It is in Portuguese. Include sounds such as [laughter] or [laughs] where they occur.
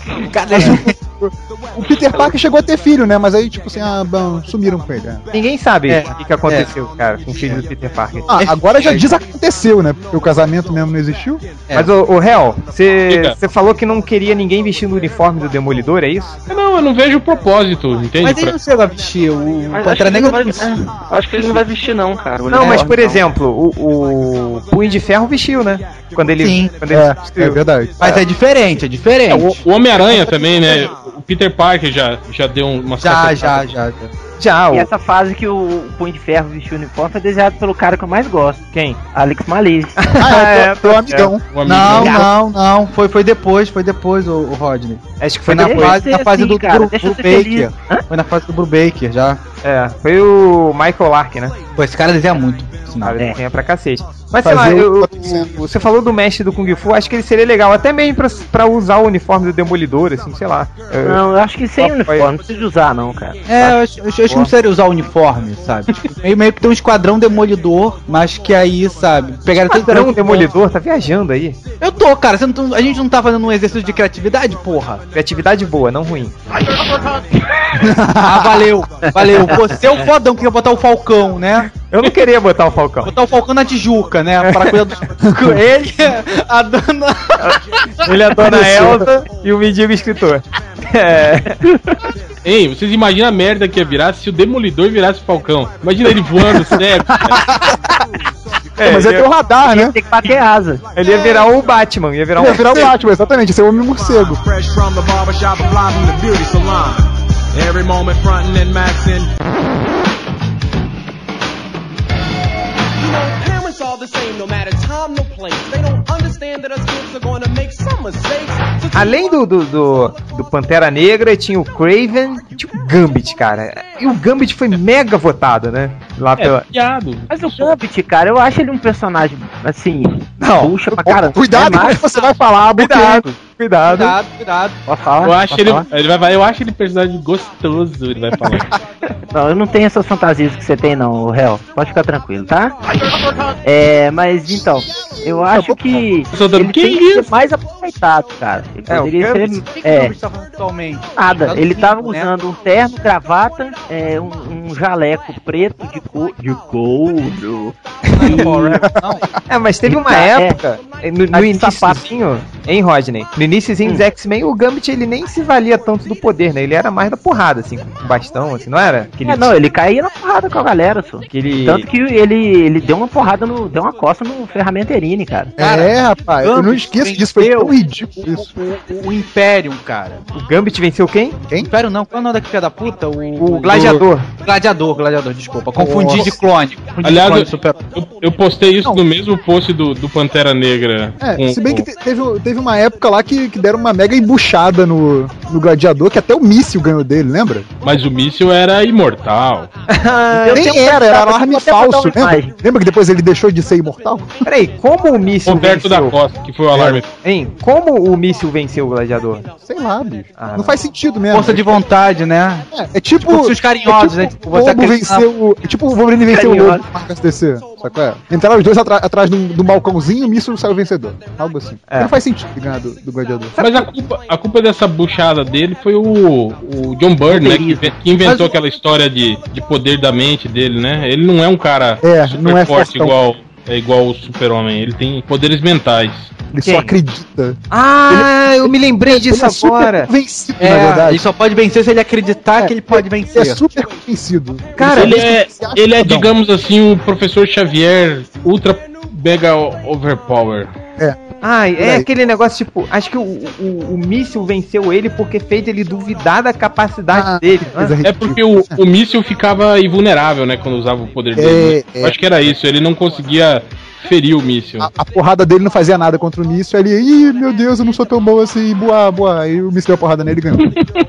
Cara, O Peter Parker chegou a ter filho, né? Mas aí, tipo assim, ah, bom, sumiram com ele. né? Ninguém sabe É. o que, que aconteceu, cara, com o filho do Peter Parker. Ah, agora já desaconteceu, né? Porque o casamento mesmo não existiu. É. Mas, ô, ô Hel, você Diga. você falou que não queria ninguém vestindo o uniforme do Demolidor, é isso? Não, eu não vejo o propósito, entende? Mas ele não chegou a vestir o Mas acho, Pantera que ele não Negra. vai, é, acho que ele não vai vestir, não, cara. o Não, mas, uniforme, por não. exemplo, o, o Punho de Ferro vestiu, né? Quando ele... Sim. Quando ele É, é verdade. Mas é diferente, é É, diferente. o o Homem-Aranha também, né? O Peter Parker já, já deu umas Já, cacetadas. já, já, já. Já, E o- essa fase que o Punho de Ferro vestiu o uniforme foi desenhado pelo cara que eu mais gosto. Quem? Alex Malice. Ah, é, é, teu, teu amigão. O amigo Não, dele. não, não. Foi, foi depois, foi depois, o, Rodney. acho que Foi É. foi na depois. fase, ser na fase assim, do cara, Bru- deixa eu ser Brubaker. feliz. Foi na fase do Brubaker já. É, foi o Michael Lark, né? Pô, esse cara desenha muito. assim. Ah, É. ele desenha pra cacete. Mas sei Fazer lá, o- eu- o- você falou do mestre do Kung Fu, acho que ele seria legal, até mesmo pra, pra usar o uniforme do Demolidor, assim, sei lá. Eu- Não, eu acho que sem Só foi- uniforme, não precisa usar não, cara. É, eu acho, eu acho que não precisaria usar o uniforme, sabe? Tipo, meio, meio que tem um esquadrão demolidor, mas que aí, sabe, pegaram todo Esquadrão Demolidor, tá viajando aí. Eu tô, cara. você não tá- a gente não tá fazendo um exercício de criatividade, porra. Criatividade boa, não ruim. Ah, valeu, valeu. Você é o fodão que quer botar o Falcão, né? Eu não queria botar [laughs] o Falcão. Botar o Falcão na Tijuca, né? Para cuidar dos. com Ele, a dona. Ele é a Dona Elsa [laughs] e o mendigo escritor. É. Ei, vocês imaginam a merda que ia virar se o Demolidor virasse o Falcão? Imagina ele voando, né? cego. É, Mas é ele, teu radar, né? Tem que bater asa. ele ia virar o Batman, ia virar um Ele ia virar o Batman, exatamente. Esse é o homem morcego. Fresh from the barbershop, live from the beauty salon. Every moment frontin' and maxin'. You know, parents all the same, no matter time, no place. They don't understand that us kids are gonna make some mistakes. So [laughs] keep Além do, do, do, do Pantera Negra, tinha o Craven e tinha o Gambit, cara. E o Gambit foi mega votado, né? Lá É, pela. piado. Mas o Gambit, cara, eu acho ele um personagem, assim, Não. puxa pra caramba. Cuidado é com o que você vai falar, Cuidado, cuidado. Cuidado, cuidado. Pode falar? Eu acho Pode ele, falar? ele vai, vai- eu acho ele personagem gostoso, ele vai falar. Não, eu não tenho essas fantasias que você tem não, réu. Pode ficar tranquilo, tá? É, mas então, eu acho que Soltando, ele "Que tem que ser isso?" mais aproveitado, cara. Ele É, o poderia Gambit- O que ser... que o É, Gambit tá falando atualmente? Nada, ele tava Né? usando um terno, gravata, é, um, um jaleco preto de, co de couro. É, mas teve uma Tá, é. época, eh, no, no Tá de iniciozinho, hein, Rodney? No iniciozinho dos X-Men, o Gambit ele nem se valia tanto do poder, né? Ele era mais da porrada, assim, com bastão, assim, não era? Aquele, É, não, ele caía na porrada com a galera, só. aquele... Tanto que ele, ele deu uma porrada no. deu uma costa no Ferramenterini, cara. [laughs] é, rapaz, eu não esqueço disso, foi tão ridículo isso. O, o Imperium, cara. O Gambit venceu quem? Império não, qual é o nome daquele filho da puta? O, O Gladiador. Gladiador, gladiador, desculpa. Confundi de clone. Confundi de Aliás, clone, eu- super... Eu, eu postei isso no mesmo post do, do Pantera Negra. É, com- se bem que com- te- teve, teve uma época lá que, que deram uma mega embuchada no, no gladiador, que até o míssil ganhou dele, lembra? Mas o míssil era imortal. Nem era, era alarme falso, lembra? Lembra que depois ele deixou de ser imortal? Peraí, como o míssil É. Roberto da venceu? Costa, que foi o alarme. Hein, como o míssil venceu o gladiador? Sei lá, bicho. Ah, não, não. faz sentido mesmo. Força de vontade, né? É, é tipo. Tipo, se os carinhosos, é né? tipo, Tipo, o você Lobo acredita- venceu o. É tipo o Wolverine venceu o Carinhosos. Lobo marca SDC. Sabe qual é? Entraram os dois atra- atrás do, do um balcãozinho e o míssil saiu vencedor. Algo assim. É. Não faz sentido ele ganhar do, do gladiador. Mas a culpa, a culpa dessa buchada dele foi o, o John Byrne, né? Que, inven- que Mas o- inventou aquela história de, de poder da mente dele, né? Ele não é um cara É, não é forte fortão. igual, é igual o super-homem. Ele tem poderes mentais. Ele Quem? só acredita. Ah, eu me lembrei disso Ele é super agora. convencido, É, na ele verdade. só pode vencer se ele acreditar que ele pode vencer. Ele é super convencido. Cara, ele mesmo é, que se ache ele é fodão. digamos assim, o professor Xavier ultra mega overpower. Ah, é Peraí. aquele negócio, tipo, acho que o, o, o míssil venceu ele porque fez ele duvidar da capacidade Ah, dele. né? Coisa É ridícula. porque o, o míssil ficava invulnerável, né? Quando usava o poder dele. né? é. Eu Acho que era isso, ele não conseguia ferir o míssil. A, a porrada dele não fazia nada contra o míssil. Ele, ih, meu Deus, eu não sou tão bom assim. Boa, boa. Aí o míssil deu a porrada nele e ganhou.